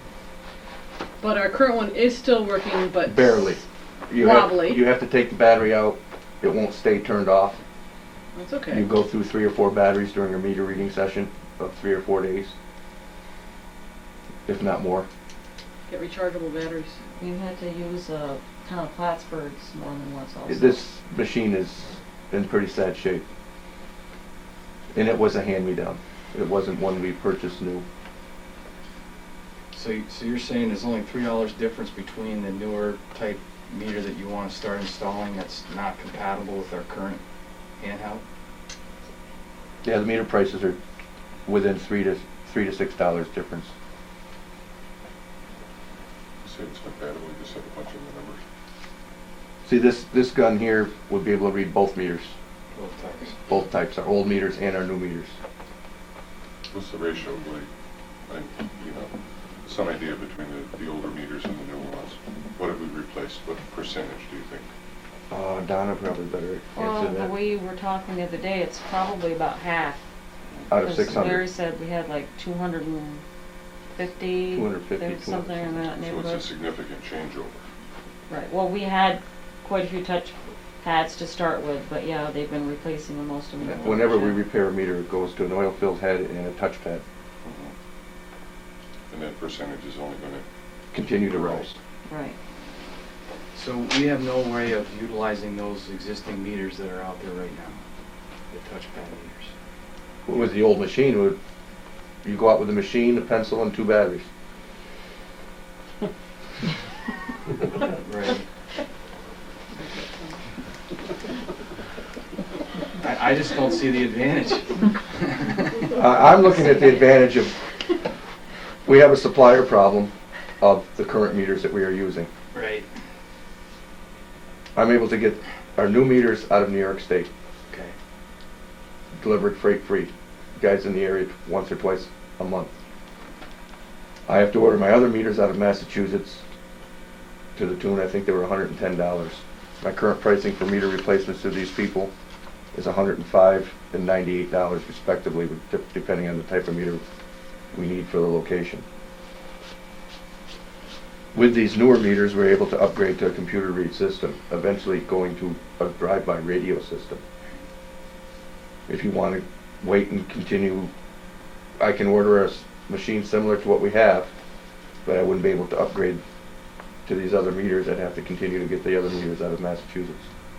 But our current one is still working, but. Barely. You have- Wobbly. You have to take the battery out, it won't stay turned off. That's okay. You go through three or four batteries during your meter reading session of three or four days, if not more. Get rechargeable batteries. You had to use a kind of Plattsburgh's more than once also. This machine is in pretty sad shape. And it was a hand-me-down. It wasn't one we purchased new. So, y- so you're saying there's only three dollars difference between the newer type meter that you wanna start installing that's not compatible with our current handheld? Yeah, the meter prices are within three to, three to six dollars difference. Say it's compatible, you just have a bunch of the numbers. See, this, this gun here would be able to read both meters, Both types. both types, our old meters and our new meters. What's the ratio, like, like, you know, some idea between the, the older meters and the newer ones? What have we replaced? What percentage do you think? Uh, Donna probably better Well, answer the that. way you were talking the other day, it's probably about half. Out of 'cause six Larry hundred. said we had like two hundred and fifty. 250, Something in that So it's a neighborhood. significant changeover. Right, well, we had quite a few touch pads to start with, but yeah, they've been replacing the most of them. Whenever we repair a meter, it goes to an oil-filled head and a touchpad, Mm-hmm. And that percentage is only gonna continue to rise. Right. So we have no way of utilizing those existing meters that are out there right now, the touchpad meters. With the old machine, would, you go out with a machine, a pencil, and two batteries. Right. I, I just don't see the advantage. I, I'm looking at the advantage of, we have a supplier problem of the current meters that we are using. Right. I'm able to get our new meters out of New York State, Okay. delivered freight free. Guys in the area once or twice a month. I have to order my other meters out of Massachusetts to the tune, I think they were hundred and ten dollars. My current pricing for meter replacements to these people is hundred and five and ninety-eight dollars respectively, with- dep- depending on the type of meter we need for the location. With these newer meters, we're able to upgrade to a computer read system, eventually going to a drive-by radio system. If you want to wait and continue, I can order a s- machine similar to what we have, but I wouldn't be able to upgrade to these other meters. I'd have to continue to get the other meters out of Massachusetts,